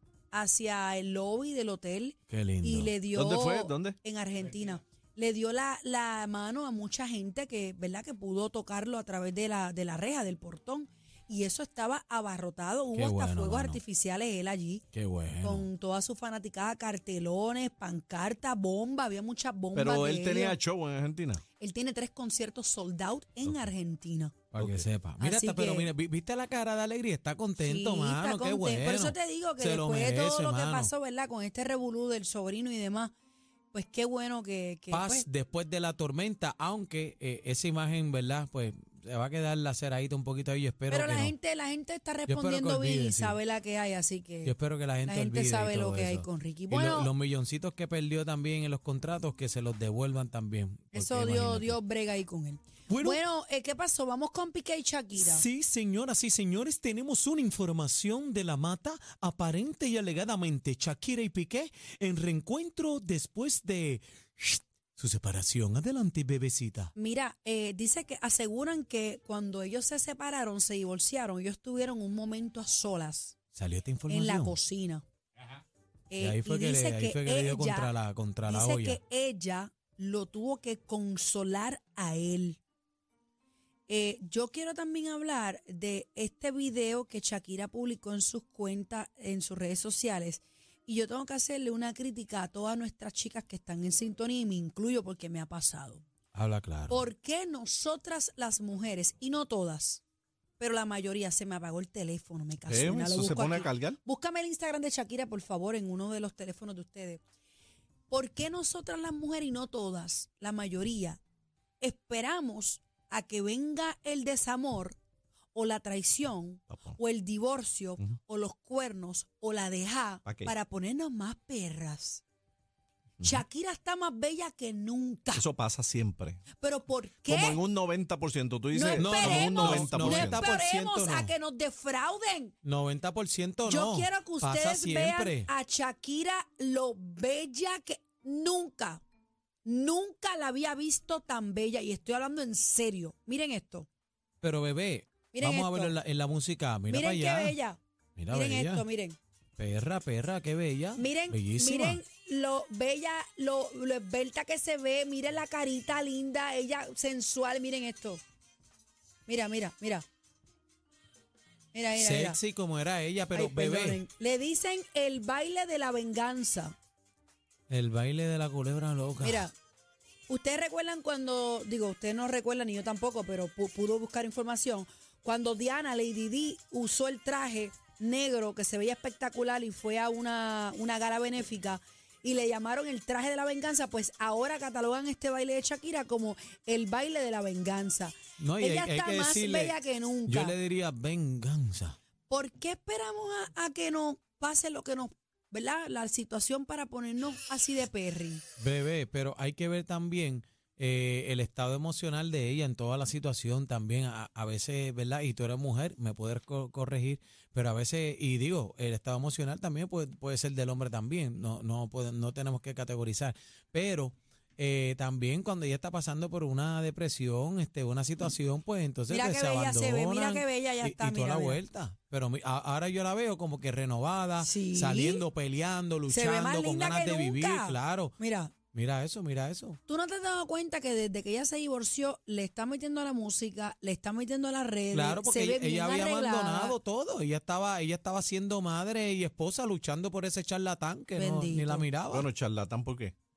hacia el lobby del hotel Qué lindo. y le dio ¿Dónde fue? ¿Dónde? en Argentina. Le dio la, la mano a mucha gente que, ¿verdad? Que pudo tocarlo a través de la, de la reja, del portón. Y eso estaba abarrotado. Hubo Qué hasta bueno, fuegos mano. artificiales él allí Qué bueno. con toda su fanaticada, cartelones, pancartas, bomba, había muchas bombas. Pero de él tenía ellos. show en Argentina. él tiene tres conciertos sold out en Argentina. Para que Ok. sepa. Mira, Así está- pero que- mira, vi- viste la cara de alegría. Está contento, Sí, mano. está Qué contento. bueno. Por eso te digo que Se lo después de todo merece, lo que mano. pasó, ¿verdad? Con este revolú del sobrino y demás, pues qué bueno que, que, Paz pues, después de la tormenta, aunque eh, esa imagen, ¿verdad? Pues se va a quedar la ceradita un poquito ahí. Yo espero pero, que la no. gente, la gente está espero que respondiendo bien olvide, y sí. sabe la que hay, así que Yo espero que la gente, la gente olvide y sabe lo todo que hay eso. con Ricky. Y lo- Bueno, los milloncitos que perdió también en los contratos, que se los devuelvan también. porque eso dio, imagínate. dio brega ahí con él. Bueno, Bueno. eh, ¿qué pasó? Vamos con Piqué y Shakira. Sí, señoras y señores, tenemos una información de la mata aparente y alegadamente. Shakira y Piqué en reencuentro después de su separación. Adelante, bebecita. Mira, eh, dice que aseguran que cuando ellos se separaron, se divorciaron, ellos tuvieron un momento a solas Salió esta información. en la cocina. Eh, Y ahí fue y que dice le, ahí fue que le dio ella- contra la, contra la dice olla. que ella lo tuvo que consolar a él. Eh, yo quiero también hablar de este video que Shakira publicó en sus cuentas, en sus redes sociales. Y yo tengo que hacerle una crítica a todas nuestras chicas que están en sintonía y me incluyo porque me ha pasado. Habla claro. ¿Por qué nosotras las mujeres, y no todas, pero la mayoría, se me apagó el teléfono, me casó? Eh, nena, lo eso se busco pone a aquí. cargar. Búscame el Instagram de Shakira, por favor, en uno de los teléfonos de ustedes. ¿Por qué nosotras las mujeres, y no todas, la mayoría, esperamos a que venga el desamor o la traición Papá. o el divorcio Ujú. o los cuernos o la deja ¿Pa qué? para ponernos más perras? Ujú. Shakira está más bella que nunca. Eso pasa siempre. Pero ¿por qué? Como en un 90%. Tú no dices, no, como un esperemos, no, 90%. esperemos 90% a no. que nos defrauden. 90% no. Yo quiero que Pasa ustedes siempre. vean a Shakira lo bella que nunca, nunca la había visto tan bella. Y estoy hablando en serio. Miren esto. Pero bebé, Miren vamos a esto. verlo en la, en la música. Mira miren para qué allá. bella. Mira miren bella. esto, miren. Perra, perra, qué bella. Miren, Bellísima. miren lo bella, lo, lo esbelta que se ve. Miren la carita linda, ella sensual. Miren esto. Mira, mira, mira. Mira, mira, mira. Sexy como era ella, pero Ay, bebé. perdonen. Le dicen el baile de la venganza. El baile de la culebra loca. Mira, ustedes recuerdan cuando, digo, ustedes no recuerdan ni yo tampoco, pero pu- pudo buscar información, cuando Diana Lady D usó el traje negro que se veía espectacular y fue a una, una gala benéfica y le llamaron el traje de la venganza, pues ahora catalogan este baile de Shakira como el baile de la venganza. No, y Ella hay- hay está que más decirle, bella que nunca. Yo le diría venganza. ¿Por qué esperamos a, a que nos pase lo que nos, ¿verdad? La situación para ponernos así de perry. Bebé, pero hay que ver también eh, el estado emocional de ella en toda la situación también. A, a veces, ¿verdad? Y tú eres mujer, me puedes co- corregir, pero a veces, y digo, el estado emocional también puede, puede ser del hombre también. No, no, puede- no tenemos que categorizar. Pero eh, también cuando ella está pasando por una depresión, este, una situación, pues entonces Mira pues, qué se bella se ve, mira abandonan qué bella ya y, está. y toda mira, la mira. vuelta. Pero mi- a- ahora yo la veo como que renovada, Sí. saliendo, peleando, Se ve más luchando, con linda ganas que de vivir, nunca. claro. Mira, Mira eso, mira eso. tú no te has dado cuenta que desde que ella se divorció, le está metiendo a la música, le está metiendo a las redes. Claro, porque se ve ella, bien ella había arreglada. abandonado todo. Ella estaba, ella estaba siendo madre y esposa luchando por ese charlatán que no- ni Bendito. la miraba. Bueno, charlatán, ¿por qué?